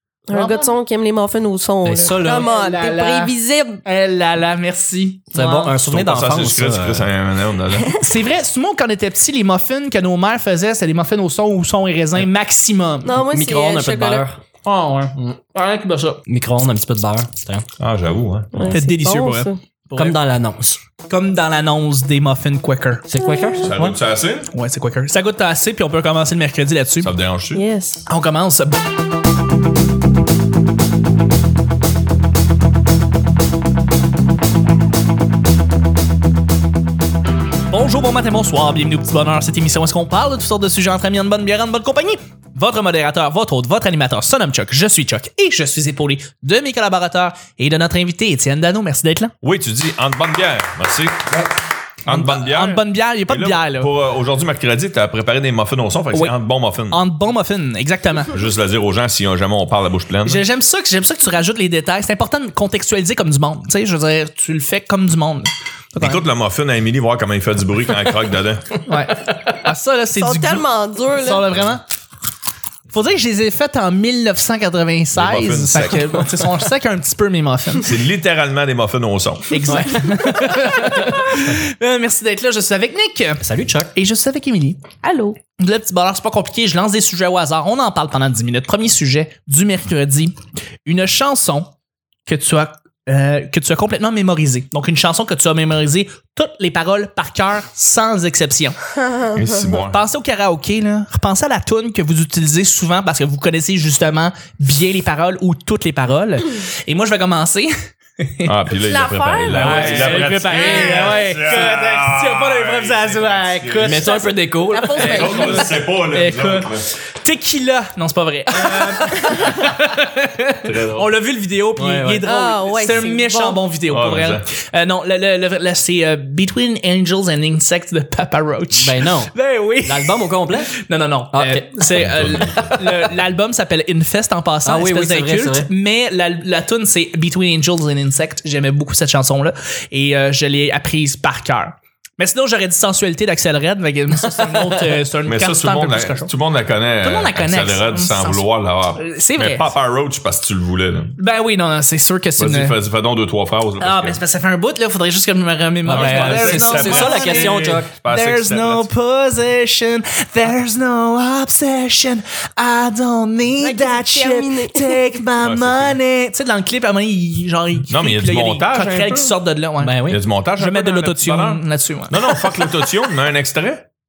Un gars de son qui aime les muffins au son. Et Ben, là. ça, là- Come on, Ben, Là, t'es là. prévisible. Eh là là, merci. C'est Wow. bon, un souvenir Ton d'enfance. sausage sucré, ça, sucré, euh, ça a un an, là. C'est vrai, souvent quand on était petit, les muffins que nos mères faisaient, c'était les muffins au son ou son et raisin maximum. Non, moi, euh, c'est Micro-ondes, euh, un peu de chocolat. beurre. Ah ouais. Arrête qui bat ça. Micro-ondes, un petit peu de beurre. Putain. Ah, j'avoue, hein. Ouais, C'est délicieux bon, pour elle. ça. Comme dans l'annonce. Comme dans l'annonce des muffins Quaker. C'est Quaker, ça? Ça Ouais. goûte ça assez? Ouais, c'est Quaker. Ça goûte assez, puis on peut commencer le mercredi là-dessus. Ça me dérange-tu? Yes. On commence. Bonjour, bon matin, bonsoir, bienvenue au petit bonheur. Cette émission, où est-ce qu'on parle de toutes sortes de sujets entre amis, en bonne bière, en bonne compagnie? Votre modérateur, votre hôte, votre animateur, son nom Chuck, je suis Chuck et je suis épaulé de mes collaborateurs et de notre invité Étienne Dano. Merci d'être là. Oui, tu dis en bonne bière. Merci. En bonne bière. En bonne bière, il n'y a pas Et de là, bière là. Pour euh, aujourd'hui, mercredi, t'as préparé des muffins au son, fait que Oui. c'est en bon muffin. En bon muffin, exactement. Juste le dire aux gens si euh, jamais on parle la bouche pleine. J'ai- J'aime ça, que- j'aime ça que tu rajoutes les détails. C'est important de contextualiser comme du monde. Tu sais, je veux dire, tu le fais comme du monde. Écoute le muffin à Émilie, voir comment il fait du bruit quand elle croque dedans. Ouais. Ah, ça, là, c'est Ils du sont goût. tellement durs, Ils sont là. là, vraiment. Faut dire que je les ai faites en Les muffins 1996. Fait secs. que, bon, tu sais, sont secs un petit peu, mes muffins. C'est littéralement des muffins au son. Exact. Euh, merci d'être là. Je suis avec Nick. Salut Chuck. Et je suis avec Émilie. Allô? Le petit bonheur, c'est pas compliqué. Je lance des sujets au hasard. On en parle pendant 10 minutes. Premier sujet du mercredi. Une chanson que tu as, euh, que tu as complètement mémorisée. Donc, une chanson que tu as mémorisée toutes les paroles par cœur, sans exception. Et si moi. Pensez au karaoké, là. Repensez à la tune que vous utilisez souvent parce que vous connaissez justement bien les paroles ou toutes les paroles. Et moi, je vais commencer. Ah, puis là, il l'as a préparé. fait? Là, ouais, je l'ai il l'a pratiqué. préparé, Ah, ouais. Écoute, ah, s'il y a pas ah, d'improvisation, il s'est écoute. pratiqué. Mets ça un peu d'écho. là. La fausse Les autres, on magie. le sait pas, là. Écoute. Tequila. Non, c'est pas vrai. Très On drôle. l'a vu le vidéo, puis Ouais, il est ouais. drôle. Ah, ouais, c'est un c'est méchant bon, bon. vidéo, Ah, pour mais vrai. Euh, non, le, le- le- le- c'est euh, Between Angels and Insects de Papa Roach. Ben non. Ben oui. L'album au complet? Non, non, non. Ah, Euh, ok. c'est, euh, le- L'album s'appelle Infest en passant, Ah oui, espèce oui, c'est de vrai, culte, c'est vrai. mais la, la tune c'est Between Angels and Insects. J'aimais beaucoup cette chanson-là et euh, je l'ai apprise par cœur. Mais sinon, j'aurais dit Sensualité d'Axel Red, mais que- mais ça, c'est un autre. euh, c'est un Mais ça, tout le, candidat un monde peu la, plus cochon. tout le monde la connaît. Tout le monde la euh, connaît, Axel Red, sans- sans vouloir l'avoir. Euh, c'est vrai. Mais Papa Roach, parce que tu le voulais. là. Ben oui, non, non, c'est sûr que c'est Vas-y, une. fais, fais donc deux, trois phrases. là, Ah, parce mais que- c'est parce que ça fait un bout, là. Faudrait juste que je me remémore. Ah, je pensais There's que no- c'était ben, c'est ça, la passé. question, Chuck. Je pensais que There's c'était no possession, there's no obsession. I don't need Ok, that c'est shit. terminé. Take my c'est money. Tu sais, dans le clip, à un moment, il, genre, il. Non, mais il y a puis du là, montage, Il y a des un coquerelles peu. qui sortent de là, ouais. Ben Il y a oui. du montage. je vais un peu mettre de dans le petit bonheur. l'autotune là-dessus, ouais. Non, non, fuck l'autotune. On a un extrait.